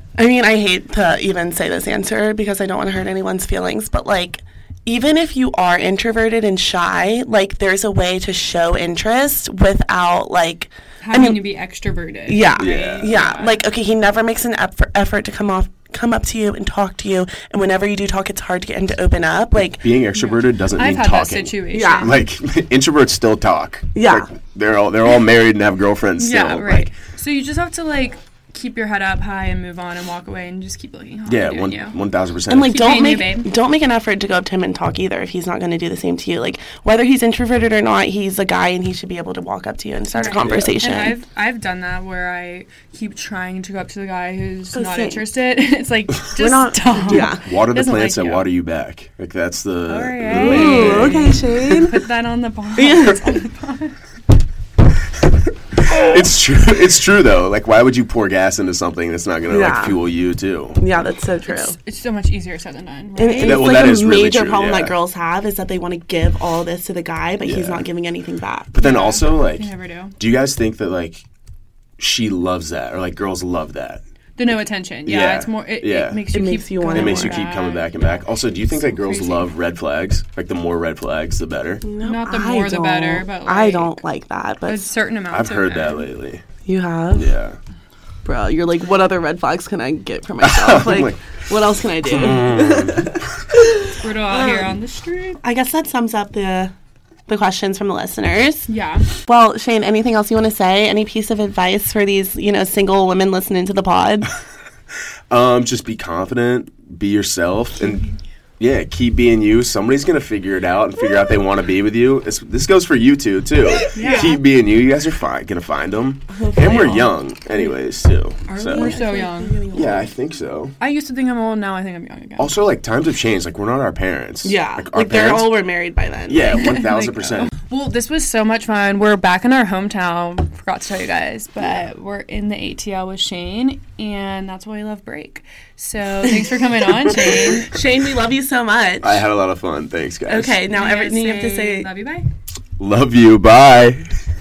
I mean, I hate to even say this answer because I don't want to hurt anyone's feelings, but like, even if you are introverted and shy, like, there's a way to show interest without, like, Having to be extroverted. Yeah. Yeah. Yeah. Like, okay, he never makes an effort, effort to come off, come up to you and talk to you. And whenever you do talk, it's hard to get him to open up. Like, Being extroverted doesn't I've mean had that talking. situation. Yeah. Like introverts still talk. Yeah. Like, they're all they're all married and have girlfriends. Still. Yeah, like- right. so you just have to like keep your head up high and move on and walk away and just keep looking hot. yeah, doing one you. one thousand percent. and like, Keep don't being you, make babe. don't make an effort to go up to him and talk either if he's not going to do the same to you. Like, whether he's introverted or not, he's a guy and he should be able to walk up to you and start a conversation. And I've I've done that where I keep trying to go up to the guy who's not Oh, same. interested. it's like just not- stop. yeah. water the doesn't plants like that you. water you back. Like that's the, the right. main thing. Okay, Shane. Put that on the bottom. It's true. It's true though. Like, why would you pour gas into something that's not gonna Yeah. like fuel you too? yeah, that's so true. It's so much easier said than done. And right? it's That- well, like that a is major really true, problem that yeah. girls have is that they want to give all this to the guy, but he's Yeah. not giving anything back. But then also, like, They never do. do you guys think that like she loves that or like girls love that? The no attention. Yeah, Yeah. it's more. It, Yeah. it makes It you. makes keep you want It It going makes you keep coming back and back. Also, do you think that girls crazy. love red flags? Like, the more red flags, the better. Not the I more the don't- better, but like, I don't like that. But a certain amount. I've heard that lately. you have. Yeah, bro, you're like, what other red flags can I get for myself? like, like, what else can I do? We're out Um, here on the street. I guess that sums up the the questions from the listeners. Yeah. Well, Shane, anything else you want to say? Any piece of advice for these, you know, single women listening to the pod? Um, just be confident, be yourself, and yeah, keep being you. Somebody's gonna figure it out and figure out they want to be with you. It's, this goes for you two too. Keep being you. You guys are fine, gonna find them, and we're young, anyways too. We're So so young. yeah, I think so. I used to think I'm old. Now I think I'm young again. Also, like times have changed. Like we're not our parents. like, our they're parents- all were married by then. Yeah, one thousand percent. Well, this was so much fun. We're back in our hometown. Forgot to tell you guys, but we're in the ATL with Shane, and that's why we love break. So thanks for coming on, Shane. Shane, we love you so much. I had a lot of fun. Thanks, guys. okay, now everything you have to Love say. you, bye. Love you. Bye.